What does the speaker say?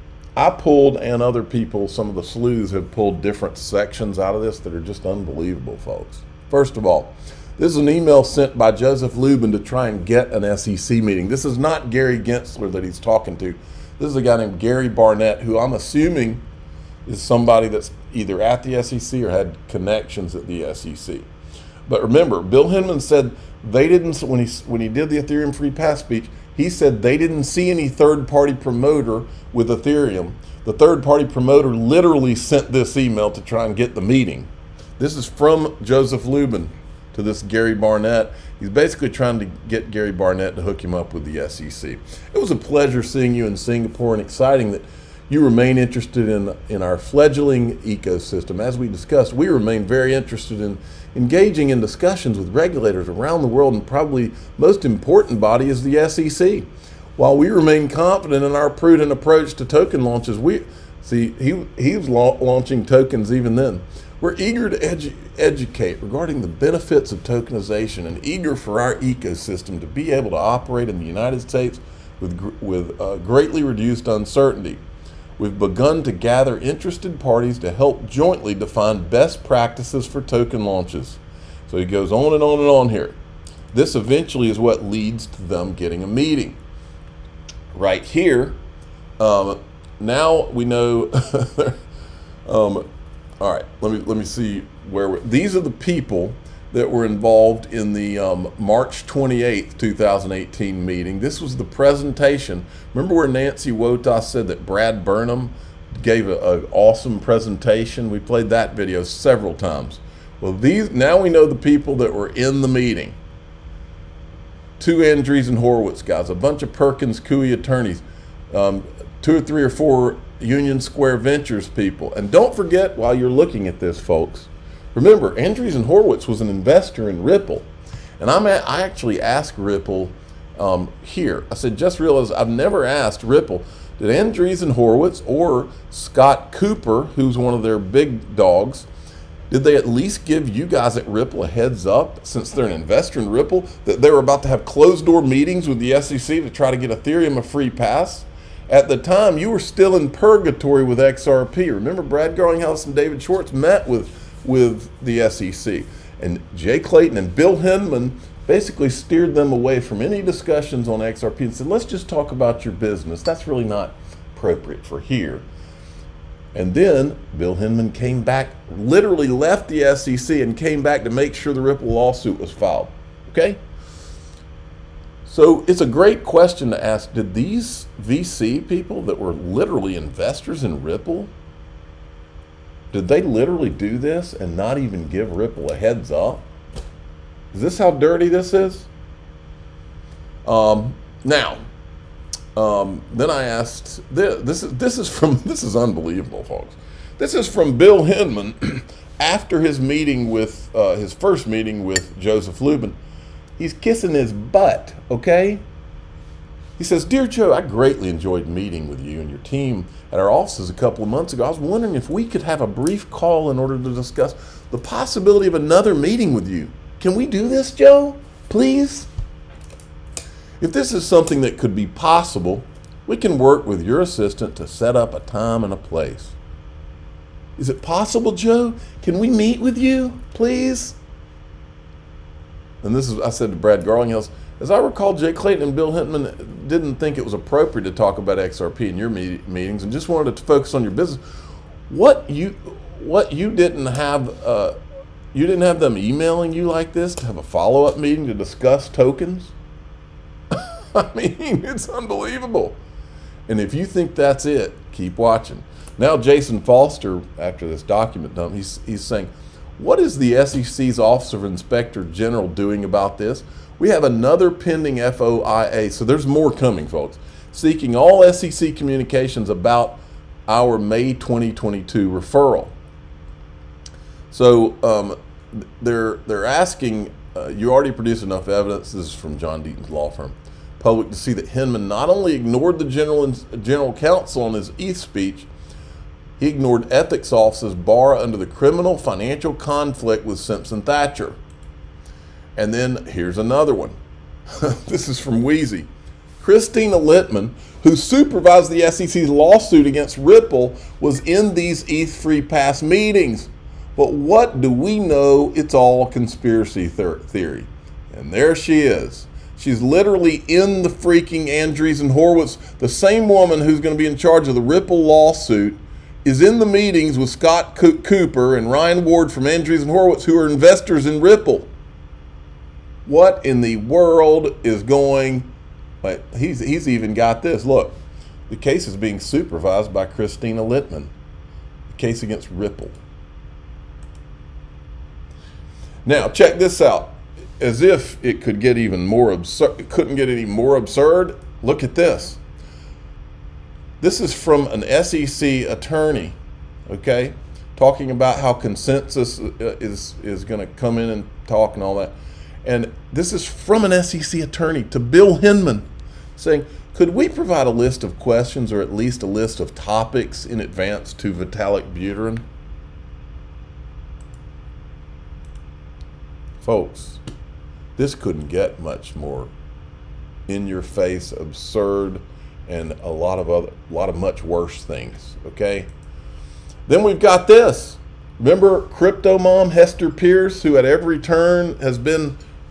I pulled and other people, some of the sleuths have pulled different sections out of this that are just unbelievable, folks. First of all, this is an email sent by Joseph Lubin to try and get an SEC meeting. This is not Gary Gensler that he's talking to. This is a guy named Gary Barnett, who I'm assuming is somebody that's either at the SEC or had connections at the SEC. But remember, Bill Hinman said they didn't when he when he did the Ethereum free pass speech. He said they didn't see any third party promoter with Ethereum. The third party promoter literally sent this email to try and get the meeting. This is from Joseph Lubin to this Gary Barnett. He's basically trying to get Gary Barnett to hook him up with the SEC. It was a pleasure seeing you in Singapore and exciting that you remain interested in, in our fledgling ecosystem. As we discussed, we remain very interested in engaging in discussions with regulators around the world, and probably most important body is the SEC. While we remain confident in our prudent approach to token launches, we see he he was la- launching tokens even then We're eager to edu- educate regarding the benefits of tokenization and eager for our ecosystem to be able to operate in the United States with, with uh, greatly reduced uncertainty. We've begun to gather interested parties to help jointly define best practices for token launches. So he goes on and on and on here. This eventually is what leads to them getting a meeting. Right here, um, now we know. um, all right, let me let me see where these are the people that were involved in the um, March 28th, 2018 meeting. This was the presentation. Remember where Nancy Wojtas said that Brad Burnham gave an awesome presentation? We played that video several times. Well, these now we know the people that were in the meeting. Two Andreessen Horowitz guys, a bunch of Perkins Coie attorneys, um, two or three or four Union Square Ventures people. And don't forget while you're looking at this, folks, remember Andreessen Horowitz was an investor in Ripple. And I'm at, I actually asked Ripple um, here. I said, just realize I've never asked Ripple, did Andreessen Horowitz or Scott Kupor, who's one of their big dogs, did they at least give you guys at Ripple a heads up, since they're an investor in Ripple, that they were about to have closed door meetings with the SEC to try to get Ethereum a free pass? At the time, you were still in purgatory with XRP. Remember, Brad Garlinghouse and David Schwartz met with, with the SEC. And Jay Clayton and Bill Hinman basically steered them away from any discussions on XRP and said, let's just talk about your business. That's really not appropriate for here. And then Bill Hinman came back, literally left the SEC and came back to make sure the Ripple lawsuit was filed. Okay? So it's a great question to ask Did these VC people that were literally investors in Ripple, did they literally do this and not even give Ripple a heads up? Is this how dirty this is? Um, now, um, then I asked, this, this, is, this is from, this is unbelievable, folks. This is from Bill Hinman after his meeting with, uh, his first meeting with Joseph Lubin He's kissing his butt, okay? He says, Dear Joe, I greatly enjoyed meeting with you and your team at our offices a couple of months ago. I was wondering if we could have a brief call in order to discuss the possibility of another meeting with you. Can we do this, Joe? Please? If this is something that could be possible, we can work with your assistant to set up a time and a place. Is it possible, Joe? Can we meet with you, please? and this is I said to Brad Garlinghouse, as I recall, Jay Clayton and Bill Hinman didn't think it was appropriate to talk about XRP in your meetings, and just wanted to focus on your business. What you what you didn't have uh, you didn't have them emailing you like this to have a follow up meeting to discuss tokens. I mean, it's unbelievable. And if you think that's it, keep watching. Now, Jason Foster, after this document dump, he's he's saying what is the SEC's Office of Inspector General doing about this? We have another pending FOIA, so there's more coming, folks, seeking all SEC communications about our May 2022 referral. So um, they're they're asking. Uh, you already produced enough evidence. This is from John Deaton's law firm. Public to see that Hinman not only ignored the general general counsel on his ETH speech, he ignored ethics office's bar under the criminal financial conflict with Simpson Thacher. And then here's another one. this is from Wheezy. Christina Littman, who supervised the SEC's lawsuit against Ripple, was in these ETH Free Pass meetings. But what do we know? It's all conspiracy theory. And there she is. She's literally in the freaking Andreessen Horowitz, the same woman who's going to be in charge of the Ripple lawsuit is in the meetings with Scott Co Kupor and Ryan Ward from Andreessen Horowitz, who are investors in Ripple. What in the world is going? But he's he's even got this. Look, the case is being supervised by Christina Littman. The case against Ripple. Now check this out. As if it could get even more absurd, it couldn't get any more absurd. Look at this. This is from an SEC attorney, okay, talking about how ConsenSys uh, is, is going to come in and talk and all that. And this is from an SEC attorney to Bill Hinman saying, could we provide a list of questions or at least a list of topics in advance to Vitalik Buterin? Folks, this couldn't get much more in your face, absurd, and a lot of other, a lot of much worse things. Okay. Then we've got this. Remember crypto mom Hester Peirce, who at every turn has been